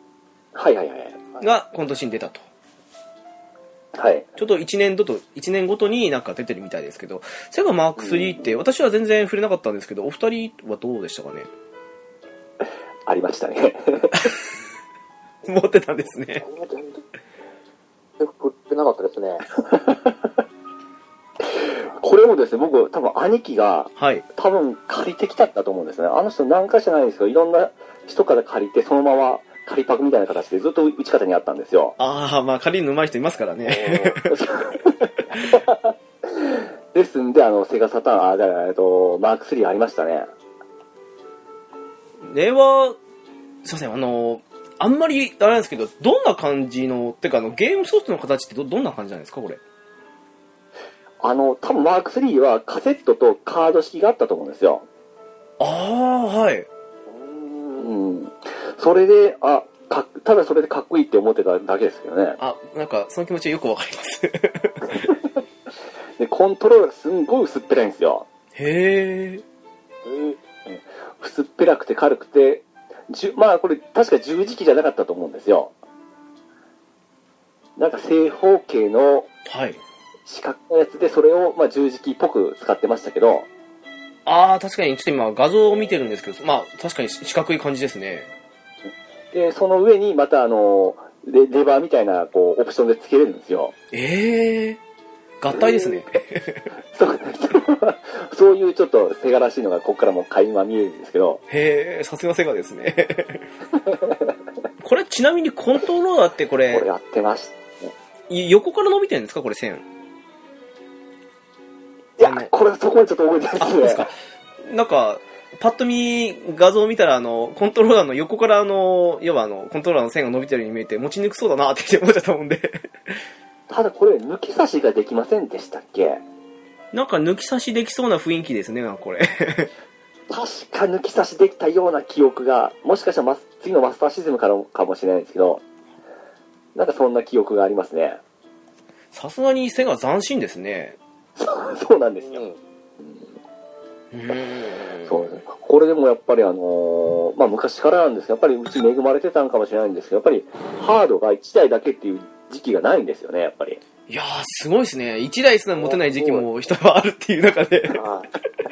はいはいはい。が、この年に出たと。はい。ちょっと1年ごと、一年ごとになんか出てるみたいですけど、セガマーク3って私は全然触れなかったんですけど、お二人はどうでしたかね ありましたね。持ってたんですね。あ全然。振ってなかったですね。 これもですね、僕、多分兄貴が、はい。多分借りてきたんだと思うんですね。あの人何かじゃないんですけど、いろんな人から借りて、そのまま借りパクみたいな形でずっと打ち方にあったんですよ。ああ、まあ、借りるの上手い人いますからね。ですんで、あの、セガサターン、あ、じゃないえっと、マーク3ありましたね。では、すいません、あの、あんまり、あれなんですけど、どんな感じの、てかあの、ゲームソフトの形ってどどんな感じなんですか、これ。あの、多分マーク3はカセットとカード式があったと思うんですよ。ああ、はい。うん。それで、あ、かっこただそれでかっこいいって思ってただけですけどね。あ、なんか、その気持ちはよくわかります。で、コントロールがすんごい薄っぺらいんですよ。へえ。薄っぺらくて軽くて、じゅまあこれ確か十字キーじゃなかったと思うんですよ。なんか正方形のはい。四角のやつで、それをまあ十字キーっぽく使ってましたけど、ああ、確かに、ちょっと今、画像を見てるんですけど、まあ、確かに四角い感じですね。で、その上にまたあの、レレバーみたいなこうオプションでつけれるんですよ。ええ合体ですね。そうそういうちょっとセガらしいのがここからも垣間見えるんですけど、へえ、さすがセガですね。 これ、ちなみにコントローラーってここれれ、やってました。い横から伸びてるんですかこれ線。いや、これそこまでちょっと覚えてないあ、そうでですすねか。なんか、パッと見、画像を見たら、あの、コントローラーの横から、あの、要はあの、コントローラーの線が伸びてるように見えて、持ちにくそうだなって思っちゃったもんで。ただこれ、抜き差しができませんでしたっけ なんか抜き差しできそうな雰囲気ですね、なんかこれ。確か抜き差しできたような記憶が、もしかしたらマス次のマスターシズムからもかもしれないんですけど、なんかそんな記憶がありますね。 さすがに背が斬新ですね。そうそうなんですよ。うんそうですねこれでもやっぱりあのーまあ昔からなんですけど、やっぱりうち恵まれてたんかもしれないんですけど、やっぱりハードが1台だけっていう時期がないんですよね、やっぱり。いやー、すごいですね。一台すら持てない時期も人はあるっていう中 で。だか